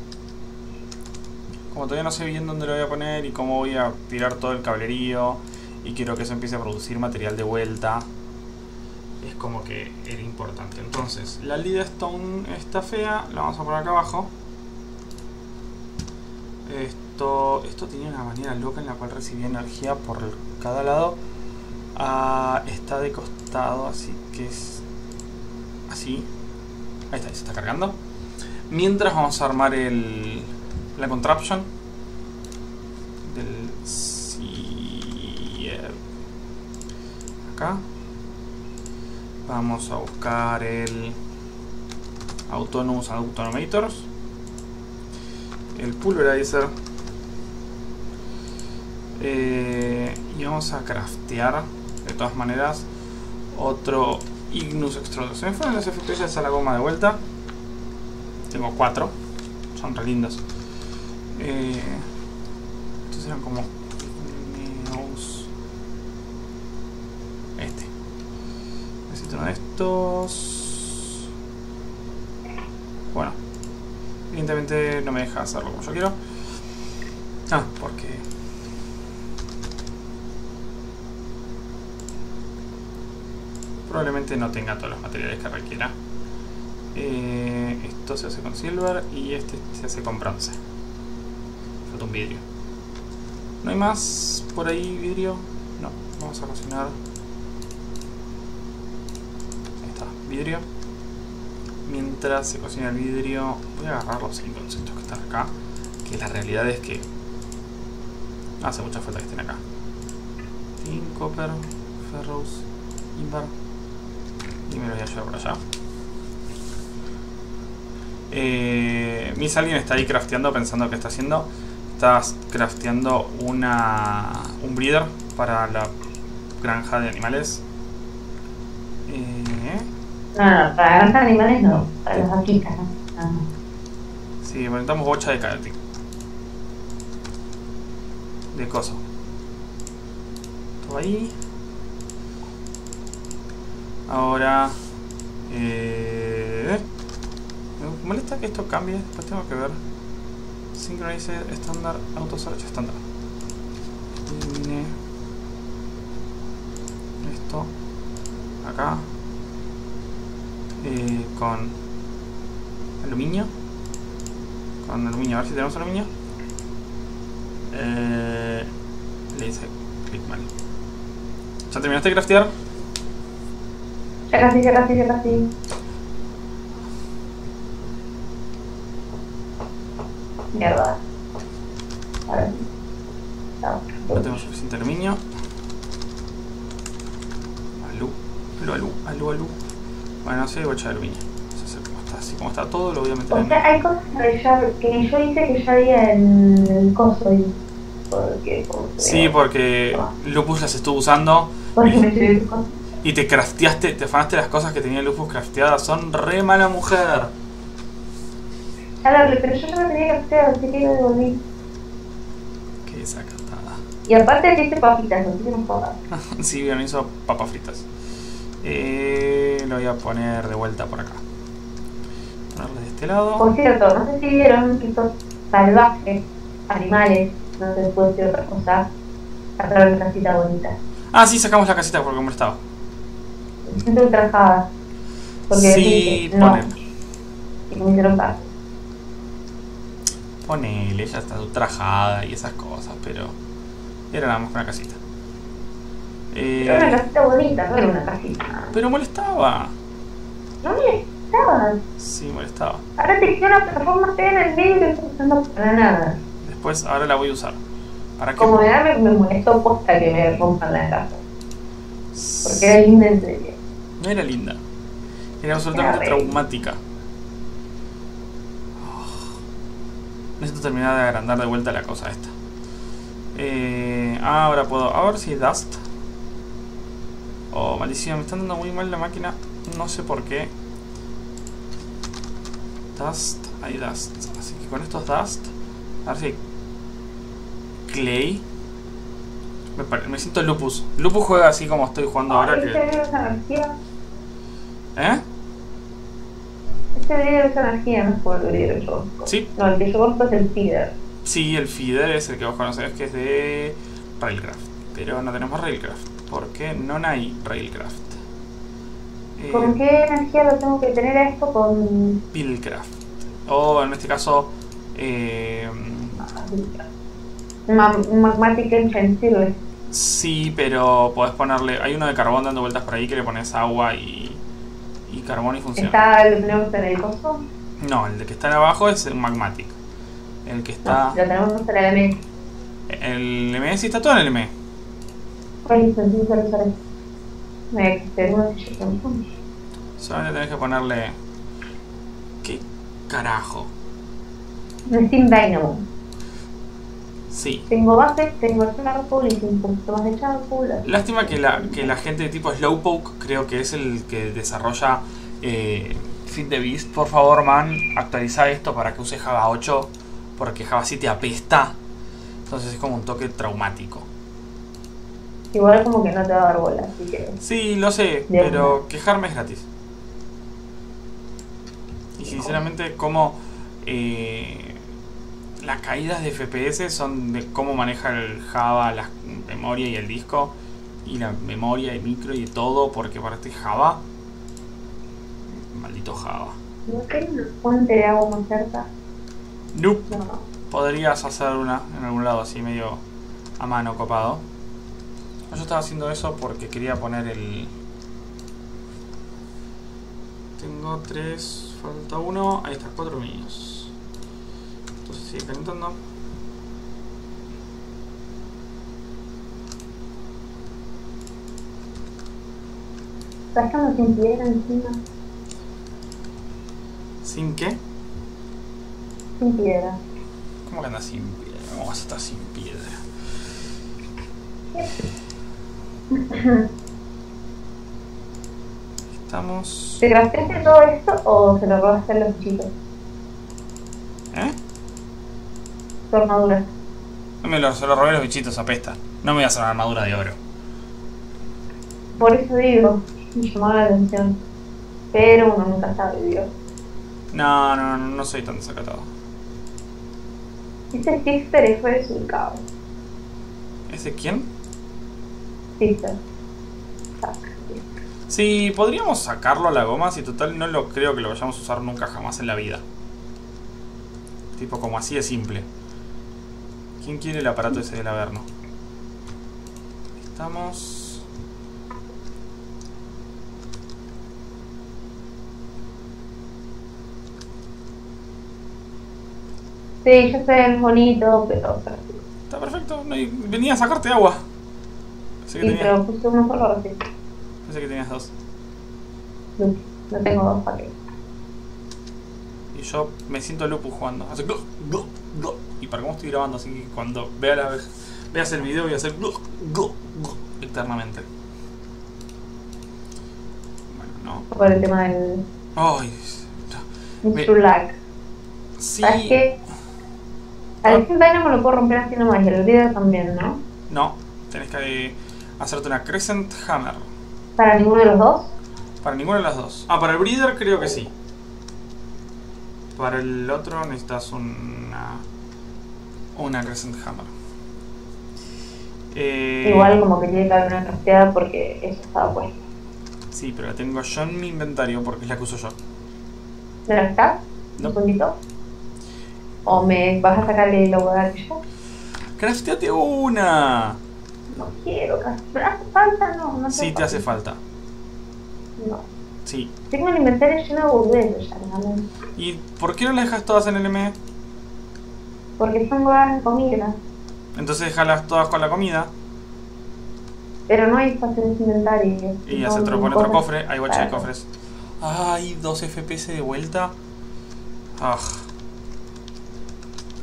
Como todavía no sé bien dónde lo voy a poner y cómo voy a tirar todo el cablerío y quiero que eso empiece a producir material de vuelta, es como que era importante. Entonces, la lead stone está fea, la vamos a poner acá abajo. Esto, tenía una manera loca en la cual recibía energía por cada lado. Ah, está de costado, así que es así. Ahí está, se está cargando. Mientras vamos a armar el, la contraption del CIEP. Acá. Vamos a buscar el Autonomous Autonomators. El Pulverizer. Eh, y vamos a craftear de todas maneras otro Ignus Extruder. Se me fueron los FPS a la goma de vuelta. Tengo cuatro. Son re lindos. Eh, estos eran como. Este. Necesito uno de estos. Bueno. Evidentemente no me deja hacerlo como yo quiero. Ah, porque probablemente no tenga todos los materiales que requiera. Eh, esto se hace con silver y este se hace con bronce. Falta un vidrio. ¿No hay más por ahí vidrio? No, vamos a cocinar. Ahí está, vidrio. Mientras se cocina el vidrio, voy a agarrar los conceptos que están acá. Que la realidad es que hace mucha falta que estén acá. Tin, copper, ferrous, invar. Y me lo voy a llevar por allá. Eh, Miss alguien está ahí crafteando pensando qué está haciendo. Estás crafteando una, un breeder para la granja de animales. Eh, No, para granjas de animales no, para las vaquitas, ¿no? Ah, no. sí, bocha de karate. De coso. Todo ahí. Ahora. Eh, me molesta que esto cambie. Después tengo que ver. Synchronize estándar, auto search estándar. Esto acá eh, con aluminio. Con aluminio, a ver si tenemos aluminio. Eh, le hice clic mal. ¿Ya terminaste de craftear? Casi, ya casi. Mierda. A ver. No. No tengo suficiente aluminio. Alú, alú, alú, alú, alú. Bueno, no sé, bocha de aluminio. Vamos a hacer como está. Así como está todo, lo voy a meter O en. sea, hay cosas que, ya, que yo hice que ya había en el coso y porque se Sí, porque Lupus las estuvo usando porque me el coso. Y te crafteaste, te afanaste las cosas que tenía Lupus crafteadas. Son re mala mujer. Hablé, pero yo ya lo tenía hacer, así que lo devolví. Qué desacatada. Y aparte le hice papitas, no jodas. sí, me hizo papas fritas. Eh, lo voy a poner de vuelta por acá. Ponerle de este lado. Por cierto, no sé si vieron que estos salvajes, animales, no se puede decir otra cosa, sacaron una casita bonita. Ah, sí, sacamos la casita porque como estaba. Me siento ultrajada. Porque Sí, no, y me hicieron caso. Ponele, ya está ultrajada y esas cosas, pero era nada más una casita. Eh, Era una casita bonita, no era una casita. pero molestaba. No me estaba. Sí, molestaba. Ahora te queda una plataforma en el medio y no estoy usando para nada. Después, ahora la voy a usar. ¿Para? Como me, me molestó posta que me rompan la casa. Porque era linda en serio. No era linda. Era absolutamente traumática. Oh. Necesito terminar de agrandar de vuelta la cosa esta. Eh, ahora puedo. A ver si Dust. Oh, maldición, me están dando muy mal la máquina. No sé por qué. Dust, hay Dust. Así que con estos Dust. A ver si. Clay. Me, me siento Lupus. Lupus juega así como estoy jugando ahora. Ay, ¿Este Que... ¿Eh? Este video esa energía no es por el conozco. Sí. No, el que yo conozco es el feeder. Sí, el feeder es el que vos conocés, que es de Railcraft. Pero no tenemos Railcraft, porque no hay Railcraft. Eh, ¿Con qué energía lo tengo que tener a esto? Con... Buildcraft. O en este caso, eh, Ma Magmatic Engine sí, pero podés ponerle. Hay uno de carbón dando vueltas por ahí que le pones agua y, y funciona. Está, lo tenemos en el coso. No, el de que está abajo es el Magmatic. El que No, está. lo tenemos en el MS. El M, sí está todo en el M. ¿Cuál es el usuario usar esto? Me tengo. Solamente tenés que ponerle. ¿Qué carajo? Steam Dynamo. Sí. Tengo base, tengo el charcoal y un poquito más de charcoal. Lástima que la, que la gente de tipo Slowpoke creo que es el que desarrolla eh, Fit the Beast. Por favor, man, actualiza esto para que use Java 8 porque Java 7 apesta. Entonces es como un toque traumático. Igual como que no te va a dar bola, así que... Sí, lo sé, Bien. pero quejarme es gratis. Y sinceramente, como eh, las caídas de FPS son de cómo maneja el Java, la memoria y el disco. Y la memoria y micro y todo, porque parte Java. Maldito Java. ¿No hay una fuente de agua más cerca? Nope. No. Podrías hacer una en algún lado así medio a mano copado. Yo estaba haciendo eso porque quería poner el... Tengo tres, falta uno, ahí está, cuatro niños. Entonces sigue calentando. ¿Estás quedando sin piedra encima? ¿Sin qué? Sin piedra. ¿Cómo que andas sin piedra? ¿Cómo vas a estar sin piedra? Estamos... ¿Te crafteaste todo esto o se lo robaste a los chicos? ¿Eh? Tu armadura. No me lo, se lo robé a los bichitos, apesta. No me voy a hacer una armadura de oro. Por eso digo, me llamaba la atención. Pero uno nunca sabe, digo. No, no, no, no soy tan desacatado. Dice Sister y fue. ¿Ese quién? Sister. Fuck. Sí, podríamos sacarlo a la goma si total no lo creo que lo vayamos a usar nunca jamás en la vida. Tipo como así de simple. ¿Quién quiere el aparato ese del Averno? Estamos... Sí, yo sé, es bonito, pero... Está perfecto. no Venía a sacarte agua. Pensé que, Sí, tenías, pero puse uno solo así. pensé que tenías dos. No, no tengo dos paquetes. Y yo me siento Lupus jugando. Hace glu, glu, glu. Y para cómo estoy grabando, así que cuando vea la, veas el video voy a hacer eternamente. Bueno, no. Por el tema del Ay. Me- Lag. Sí. ¿Sabes qué? Al Dynamo lo puedo romper así nomás y el líder también, ¿no? No, tenés que hacerte una Crescent Hammer. Para ninguno de los dos. Para ninguna de las dos. Ah, para el Breeder creo que sí. Para el otro necesitas una. Una Crescent Hammer. Eh, Igual como que tiene que haber una crafteada porque eso estaba puesto. Sí, pero la tengo yo en mi inventario porque es la que uso yo. ¿Me la estás? No. ¿Un segundito? ¿O me vas a sacarle de aquello? ¡Crafteate una! No quiero, ¿me hace falta? No, no Sí, te hace falta. No. Sí. Tengo el inventario lleno de burdeles ya. ¿Y por qué no las dejas todas en el M? Porque son gordas de comida. Entonces déjalas todas con la comida Pero no hay espacio en ese inventario. y hace otro, pone otro cofre. Hay guacha de Claro. cofres. Ay, 2 FPS de vuelta. Ah.